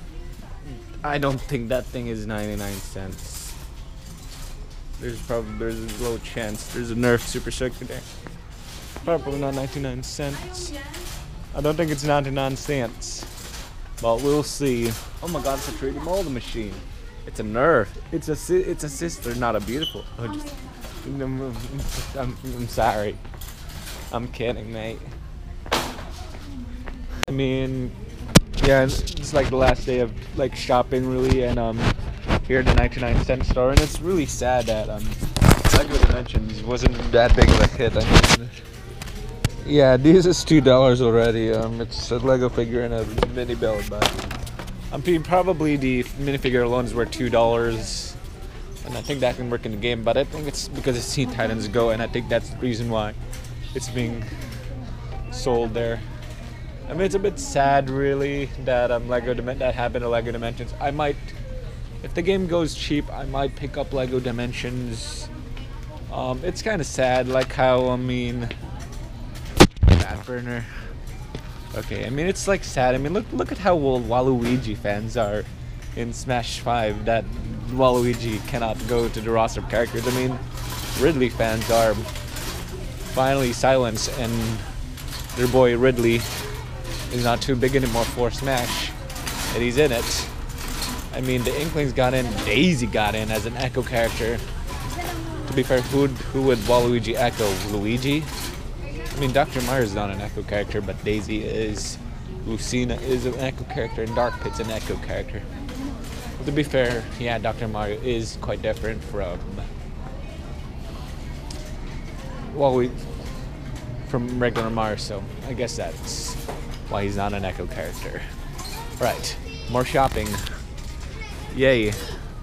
I don't think that thing is 99 cents. There's probably there's a low chance. There's a Nerf Super Circuit there. Probably not 99 cents. I don't think it's 99 cents. But we'll see. Oh my god, it's a 3D mold machine. It's a Nerf. It's a si- it's a sister, not a beautiful. Oh, just, I'm, I'm, I'm sorry. I'm kidding, mate. I mean, yeah, it's, it's like the last day of like shopping really, and um, here at the 99 cent store, and it's really sad that um, Lego Dimensions wasn't that big of a hit. I mean, yeah, this is two dollars already. Um, it's a Lego figure and a mini build, but I'm mean, probably the minifigure alone is worth two dollars, and I think that can work in the game. But I think it's because it's Teen Titans Go, and I think that's the reason why it's being sold there. I mean, it's a bit sad, really, that um, Lego that happened to Lego Dimensions. I might, if the game goes cheap, I might pick up Lego Dimensions. Um, it's kind of sad, like how I mean, bad burner. Okay, I mean it's like sad. I mean, look look at how old Waluigi fans are in Smash Five. That Waluigi cannot go to the roster of characters. I mean, Ridley fans are finally silenced, and their boy Ridley is not too big anymore for Smash, and he's in it. I mean, the Inklings got in, Daisy got in as an Echo character. To be fair, who who would Waluigi Echo? Luigi? I mean, Dr. Mario's not an Echo character, but Daisy is. Lucina is an Echo character, and Dark Pit's an Echo character. But to be fair, yeah, Dr. Mario is quite different from. Well, we. From regular Mario, so I guess that's why he's not an Echo character. Right, more shopping. Yay.